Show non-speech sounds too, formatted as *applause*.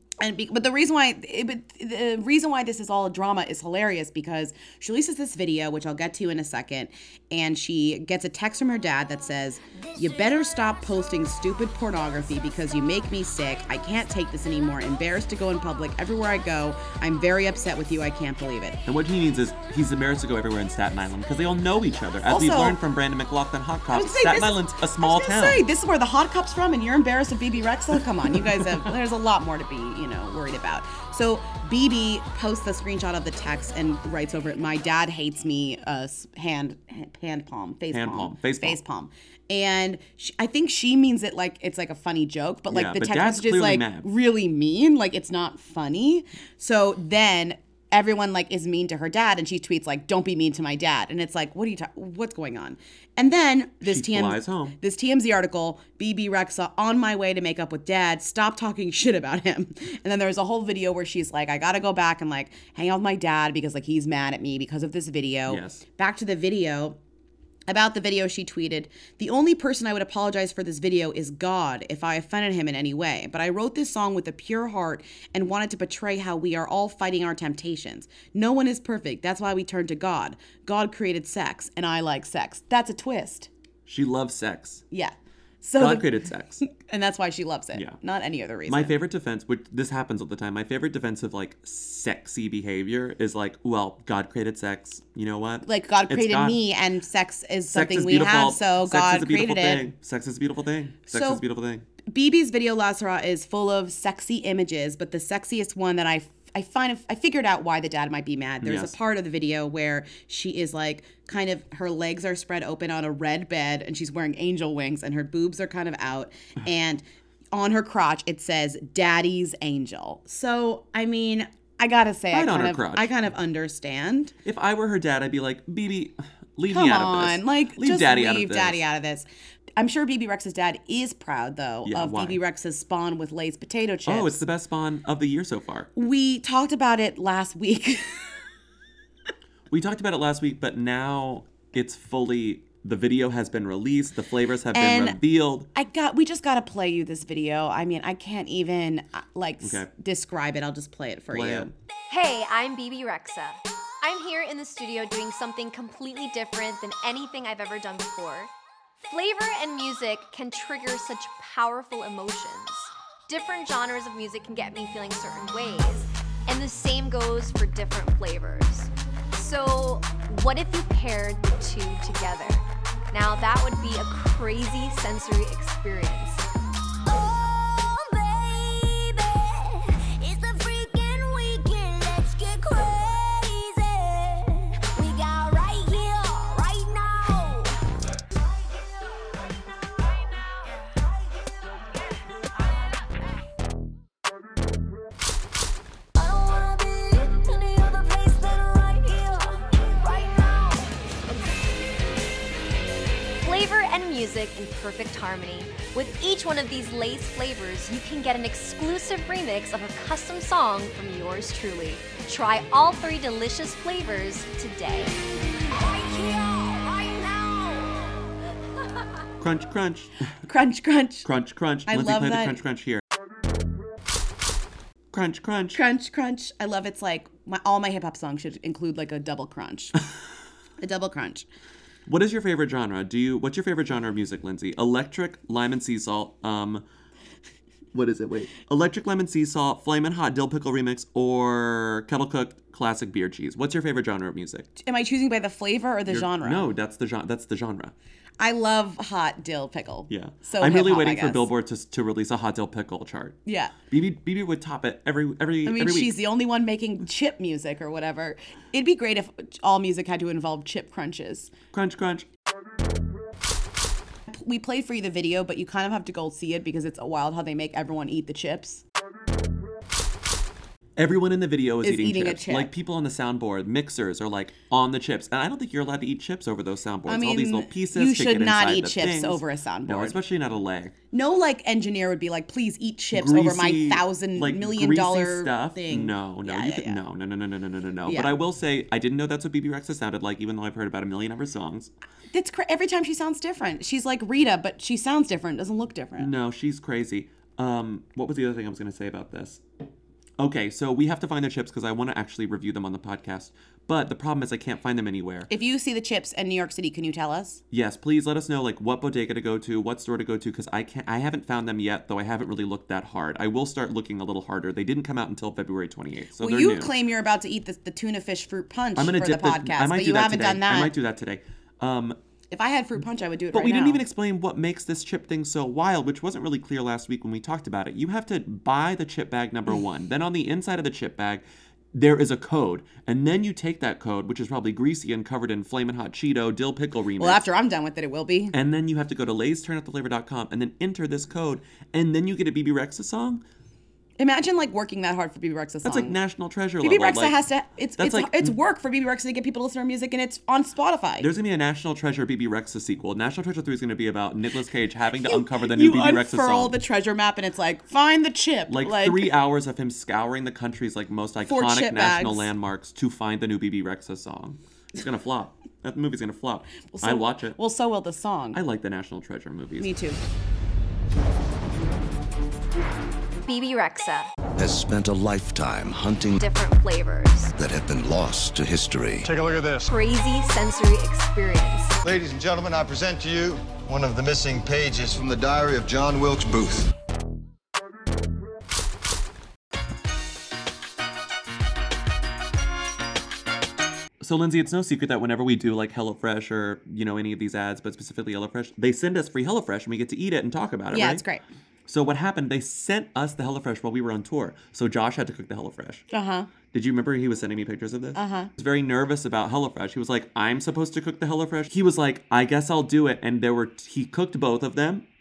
and be, but the reason why, it, but the reason why this is all a drama is hilarious because she releases this video, which I'll get to in a second, and she gets a text from her dad that says, "You better stop posting stupid pornography because you make me sick. I can't take this anymore. Embarrassed to go in public everywhere I go. I'm very upset with you. I can't believe it." And what he means is he's embarrassed to go everywhere in Staten Island because they all know each other. As we've Also- learned from Brandon McLaughlin Hot I would Cops, say Staten this- Island's I a was small gonna town. Say, this is where the hot cops from, and you're embarrassed of BB Rexel? Come on, you guys have. *laughs* there's a lot more to be, you know, worried about. So BB posts a screenshot of the text and writes over it, "My dad hates me." Uh, s- hand, h- hand palm, face Hand palm, palm, face palm. palm. And she, I think she means it like it's like a funny joke, but like Yeah, the but text dad's message is clearly like mad. really mean. Like it's not funny. So then everyone like is mean to her dad, and she tweets like, "Don't be mean to my dad." And it's like, what are you? Ta- what's going on? And then this She TM flies home. this TMZ article, BB Rexa on my way to make up with dad, stop talking *laughs* shit about him. And then there's a whole video where she's like, I gotta go back and like hang out with my dad because like he's mad at me because of this video. Yes. Back to the video. About the video, she tweeted, The only person I would apologize for this video is God if I offended him in any way. But I wrote this song with a pure heart and wanted to portray how we are all fighting our temptations. No one is perfect. That's why we turn to God. God created sex, and I like sex. That's a twist. she loves sex. *laughs* Yeah. So God the- created *laughs* sex. and that's why she loves it. Yeah. Not any other reason. My favorite defense, which this happens all the time, my favorite defense of like sexy behavior is like, well, God created sex. You know what? like God It's created God. me and sex is Sex something is we beautiful. have, so Sex is a God beautiful created thing. it. Sex is a beautiful thing. Sex So- is a beautiful thing. BB's video Lazara is full of sexy images, but the sexiest one that I I find I figured out why the dad might be mad. There's Yes. a part of the video where she is like kind of her legs are spread open on a red bed and she's wearing angel wings and her boobs are kind of *sighs* out and on her crotch it says daddy's angel. So, I mean, I got to say I Right on kind her of crotch. I kind of understand. If I were her dad, I'd be like, BB, leave Come me out of on, this. like leave just daddy leave out of this. daddy out of this. I'm sure BB Rex's dad is proud though Yeah, of why? BB Rex's spawn with Lay's potato chips. Oh, it's the best spawn of the year so far. we talked about it last week. *laughs* We talked about it last week, but now it's fully. The video has been released. The flavors have And- been revealed. I got we just got to play you this video. I mean, I can't even uh, like s- Okay. describe it. I'll just play it for Play you. it. Hey, I'm BB Rexa. I'm here in the studio doing something completely different than anything I've ever done before. Flavor and music can trigger such powerful emotions. Different genres of music can get me feeling certain ways, and the same goes for different flavors. So, what if you paired the two together? Now, that would be a crazy sensory experience. Oh, Flavor and music in perfect harmony. With each one of these Lay's flavors, you can get an exclusive remix of a custom song from yours truly. Try all three delicious flavors today. *laughs* Crunch, crunch, Crunch crunch. crunch, crunch. I Lindsay, love play the that. crunch, crunch here. Crunch, crunch. crunch crunch i love it's like my all my hip-hop songs should include like a *laughs* double crunch a double crunch What is your favorite genre? Do you? What's your favorite genre of music, Lindsay? Electric, lime and sea salt. Um, what is it? Wait, electric lemon sea salt, flamin' hot dill pickle remix, or kettle cooked classic beer cheese. What's your favorite genre of music? am i choosing by the flavor or the genre No, that's the genre. That's the genre. i love hot dill pickle Yeah. so I'm really hip-hop, I waiting for guess. Billboard to, to release a hot dill pickle chart. yeah BB BB would top it every every I mean, every week. she's the only one making chip music or whatever. It'd be great if all music had to involve chip crunches. crunch crunch. P- We played for you the video, but you kind of have to go see it because it's wild how they make everyone eat the chips. Everyone in the video is, Is eating, eating a chips. chip. Like people on the soundboard, mixers are like on the chips, and I don't think you're allowed to eat chips over those soundboards. I All these mean, little pieces. to you should get not inside eat the chips things. over a soundboard. No, especially not a lay. No, like engineer would be like, please eat chips over my Greasy, thousand like, million greasy dollar stuff. thing. No, no, Yeah, you yeah, could, yeah. no, no, no, no, no, no, no, no, no. But Yeah. I will say, I didn't know that's what BB Rexa sounded like, even though I've heard about a million of her songs. That's cra- every time she sounds different. She's like Rita, but she sounds different. Doesn't look different. No, she's crazy. Um, what was the other thing I was going to say about this? Okay, so we have to find the chips because I want to actually review them on the podcast. But the problem is I can't find them anywhere. If you see the chips in New York City, can you tell us? yes, please let us know like what bodega to go to, what store to go to, because I can't. I haven't found them yet, though. I haven't really looked that hard. I will start looking a little harder. They didn't come out until February 28th, so well, they're you new. claim you're about to eat the, the tuna fish fruit punch I'm gonna for dip the podcast, I might but do you that haven't today. done that. I might do that today. Um, If I had fruit punch, I would do it. But right we didn't now. even explain what makes this chip thing so wild, which wasn't really clear last week when we talked about it. You have to buy the chip bag *sighs* number one. Then on the inside of the chip bag, there is a code. And then you take that code, which is probably greasy and covered in flaming hot Cheeto, dill pickle remix. Well, after I'm done with it, it will be. and then you have to go to laysturnuptheflavor.com and then enter this code. And then you get a BB Rexa song. Imagine like working that hard for BB Rexa song. That's like national treasure BB level. Rexa like, has to. It's that's it's, like- mm. it's work for BB Rexa to get people to listen to her music, and it's on Spotify. There's gonna be a National Treasure BB Rexa sequel. National Treasure 3 is gonna be about Nicolas Cage having to uncover the new you BB Rexa unfurl song. the treasure map, and it's like find the chip. like, three hours of him scouring the country's like most Four iconic chip national bags. landmarks to find the new BB Rexa song. It's gonna flop. That movie's gonna flop. so- I watch it. *laughs* Well, so will the song. I like the National Treasure movies. Me too. BB Rexa, has spent a lifetime hunting different flavors. that have been lost to history. Take a look at this. Crazy sensory experience. Ladies and gentlemen, I present to you one of the missing pages from the diary of John Wilkes Booth. So Lindsay, it's no secret that whenever we do like HelloFresh or you know any of these ads, but specifically HelloFresh, they send us free HelloFresh and we get to eat it and talk about it. Yeah, right? it's great. So what happened? They sent us the HelloFresh while we were on tour. So Josh had to cook the HelloFresh. Uh huh. Did you remember he was sending me pictures of this? Uh-huh. He was very nervous about HelloFresh. He was like, "I'm supposed to cook the HelloFresh." He was like, "I guess I'll do it." And there were he cooked both of them,